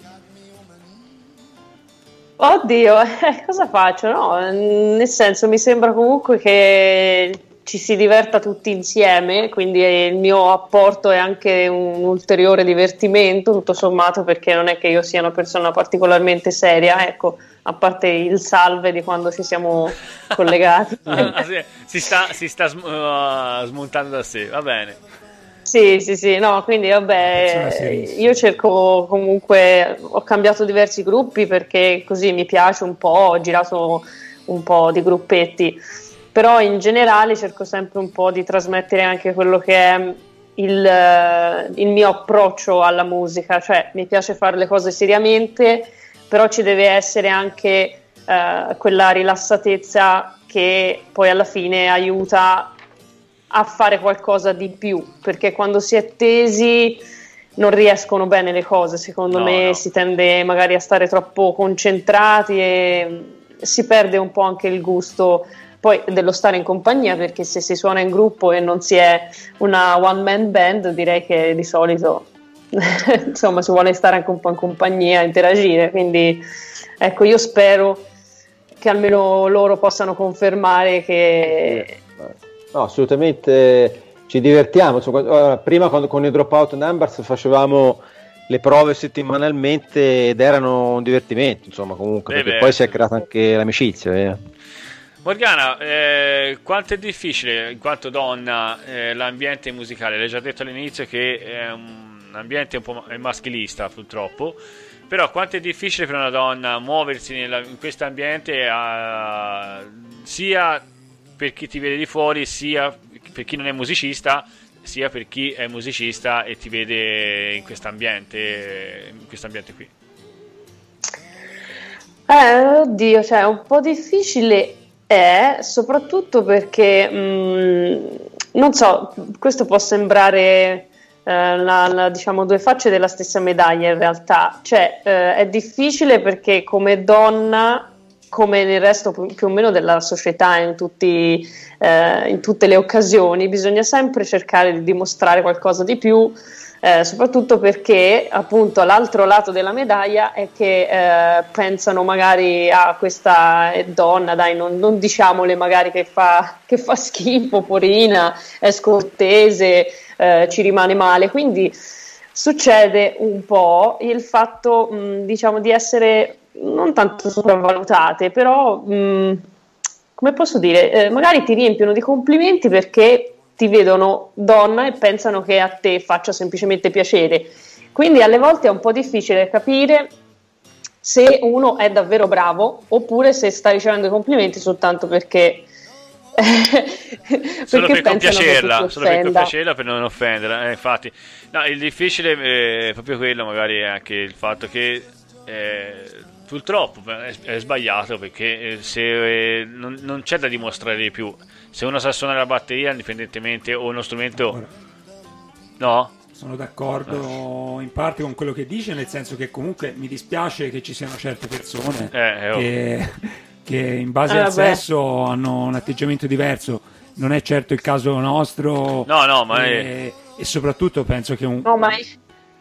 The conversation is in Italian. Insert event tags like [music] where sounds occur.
Oddio, [laughs] eh, cosa faccio? No, nel senso mi sembra comunque che ci si diverta tutti insieme, quindi il mio apporto è anche un ulteriore divertimento, tutto sommato, perché non è che io sia una persona particolarmente seria, ecco, a parte il salve di quando ci siamo [laughs] collegati. Ah, sì, si sta, si sta sm- uh, smontando da sé, va bene. Sì, sì, sì, no, quindi vabbè, io cerco comunque, ho cambiato diversi gruppi perché così mi piace un po', ho girato un po' di gruppetti, però in generale cerco sempre un po' di trasmettere anche quello che è il, il mio approccio alla musica, cioè mi piace fare le cose seriamente, però ci deve essere anche eh, quella rilassatezza che poi alla fine aiuta a fare qualcosa di più, perché quando si è tesi non riescono bene le cose, secondo No, me no. si tende magari a stare troppo concentrati e si perde un po' anche il gusto poi dello stare in compagnia perché se si suona in gruppo e non si è una one man band direi che di solito [laughs] insomma si vuole stare anche un po' in compagnia, interagire, quindi ecco io spero che almeno loro possano confermare che No, assolutamente ci divertiamo. Prima quando, con i Dropout Numbers facevamo le prove settimanalmente ed erano un divertimento, insomma, comunque, Eh perché beh, poi si è creata anche l'amicizia. eh. Morgana, eh, quanto è difficile in quanto donna eh, l'ambiente musicale? L'hai già detto all'inizio che è un ambiente un po' ma- è maschilista purtroppo, però quanto è difficile per una donna muoversi nella- in questo ambiente eh, sia per chi ti vede di fuori, sia per chi non è musicista, sia per chi è musicista e ti vede in questo ambiente, in questo ambiente qui. Eh, oddio, cioè, un po' difficile è, soprattutto perché, mh, non so, questo può sembrare, eh, la- la- diciamo, due facce della stessa medaglia in realtà. Cioè, eh, è difficile perché come donna, come nel resto più o meno della società, in, tutti, eh, in tutte le occasioni, bisogna sempre cercare di dimostrare qualcosa di più. Eh, soprattutto perché appunto l'altro lato della medaglia è che eh, pensano magari a questa donna, dai, non, non diciamole magari che fa, che fa schifo, porina, è scortese, eh, ci rimane male. Quindi succede un po' il fatto, mh, diciamo, di essere non tanto sopravvalutate, però mh, come posso dire, eh, magari ti riempiono di complimenti perché ti vedono donna e pensano che a te faccia semplicemente piacere. Quindi alle volte è un po' difficile capire se uno è davvero bravo oppure se sta ricevendo i complimenti soltanto perché [laughs] solo per compiacerla, solo per compiacerla per non offenderla. Eh, infatti, no, il difficile eh, è proprio quello, magari è anche il fatto che eh, purtroppo è, è sbagliato perché eh, se eh, non, non c'è da dimostrare di più. Se uno sa suonare la batteria, indipendentemente o uno strumento, Ora, no? sono d'accordo in parte con quello che dice, nel senso che comunque mi dispiace che ci siano certe persone Eh, che, che in base Eh, al sesso hanno un atteggiamento diverso. Non è certo il caso nostro. No, no, ma è- e, e soprattutto penso che un, No, ma